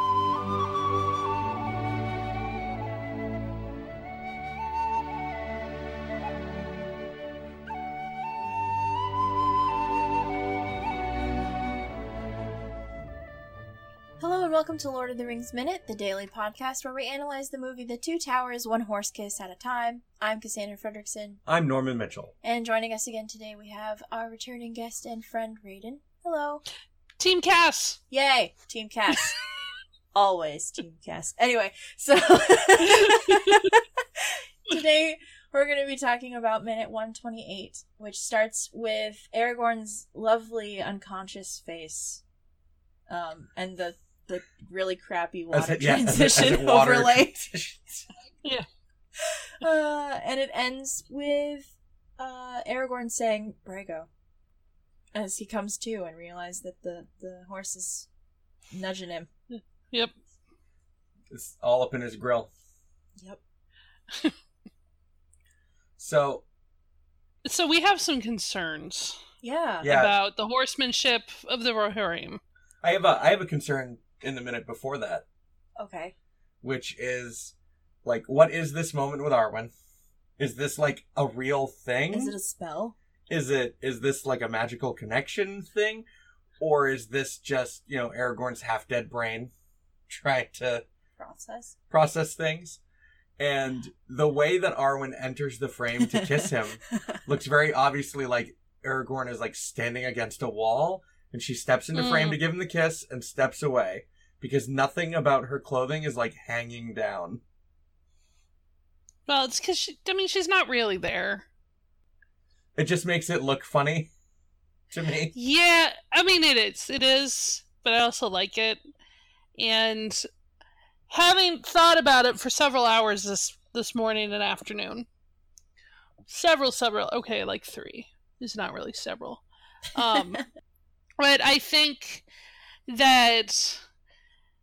Hello and welcome to Lord of the Rings Minute, the daily podcast where we analyze the movie The Two Towers one horse kiss at a time. I'm Cassandra Fredrickson, I'm Norman Mitchell. and joining us again today we have our returning guest and friend Raiden. Hello. Team Cass! Yay! Team Cass. Always Team Cass. Anyway, so today we're going to be talking about minute 128, which starts with Aragorn's lovely unconscious face um, and the the really crappy water As it- yeah, as it- as it transition watered. overlay. Yeah. Uh, and it ends with uh, Aragorn saying "Brago" as he comes to and realizes that the the horse is nudging him. Yep. It's all up in his grill. Yep. So So we have some concerns Yeah. Yeah. about the horsemanship of the Rohirrim. I have a I have a concern in the minute before that, Okay. which is like, what is this moment with Arwen? Is this like a real Mm-hmm. thing? Is it a spell? is it is this like a magical connection thing, or is this just you know Aragorn's half dead brain trying to Process. process things? And the way that Arwen enters the frame to kiss him looks very obviously like Aragorn is like standing against a wall, and she steps into frame Mm. to give him the kiss and steps away because nothing about her clothing is like hanging down. Well, it's because she, I mean, she's not really there. It just makes it look funny to me. Yeah, I mean, it is. It is, but I also like it. And having thought about it for several hours this this morning and afternoon, several, several. Okay, like three. It's not really several. Um, but I think that